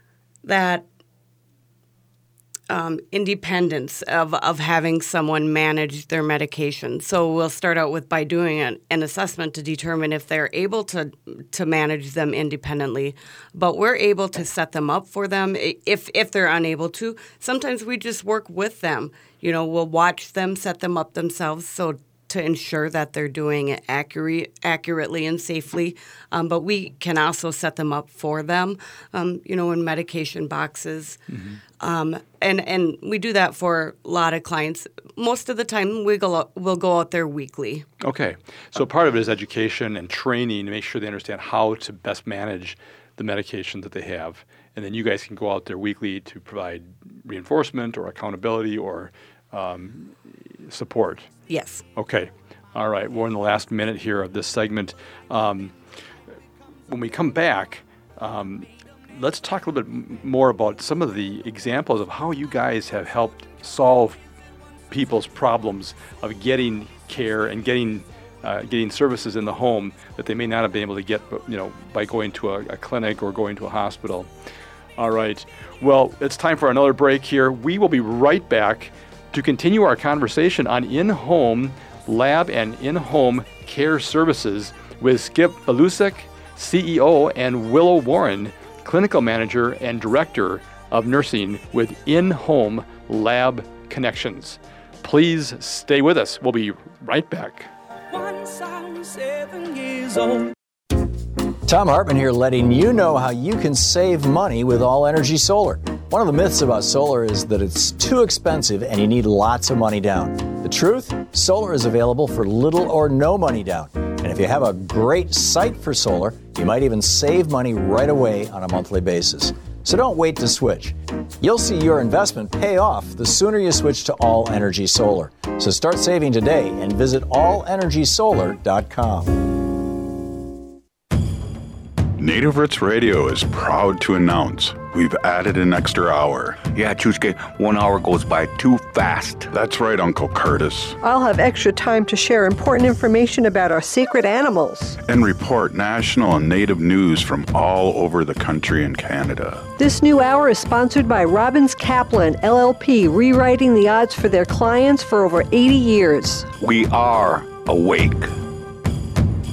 that um, independence of, of having someone manage their medication. So we'll start out with by doing an, an, assessment to determine if they're able to to manage them independently. But we're able to set them up for them if if they're unable to. Sometimes we just work with them. You know, we'll watch them set them up themselves. So to ensure that they're doing it accurate, accurately and safely. Um, but we can also set them up for them, um, you know, in medication boxes. Mm-hmm. Um, and, and we do that for a lot of clients. Most of the time, we go, we'll go out there weekly. Okay. So part of it is education and training to make sure they understand how to best manage the medication that they have. And then you guys can go out there weekly to provide reinforcement or accountability or um, support. Yes. Okay. All right. We're in the last minute here of this segment. Um, when we come back, um, let's talk a little bit more about some of the examples of how you guys have helped solve people's problems of getting care and getting uh, getting services in the home that they may not have been able to get, you know, by going to a, a clinic or going to a hospital. All right. Well, it's time for another break here. We will be right back to continue our conversation on in home lab and in home care services with Skip Valusek, CEO, and Willow Warren, Clinical Manager and Director of Nursing with In Home Lab Connections. Please stay with us. We'll be right back. Once I was seven years old. Thom Hartmann here, letting you know how you can save money with All Energy Solar. One of the myths about solar is that it's too expensive and you need lots of money down. The truth? Solar is available for little or no money down. And if you have a great site for solar, you might even save money right away on a monthly basis. So don't wait to switch. You'll see your investment pay off the sooner you switch to All Energy Solar. So start saving today and visit allenergysolar.com. Native Roots Radio is proud to announce we've added an extra hour. Yeah, Chuske, one hour goes by too fast. That's right, Uncle Curtis. I'll have extra time to share important information about our secret animals. And report national and native news from all over the country and Canada. This new hour is sponsored by Robbins Kaplan, LLP, rewriting the odds for their clients for over 80 years. We are awake.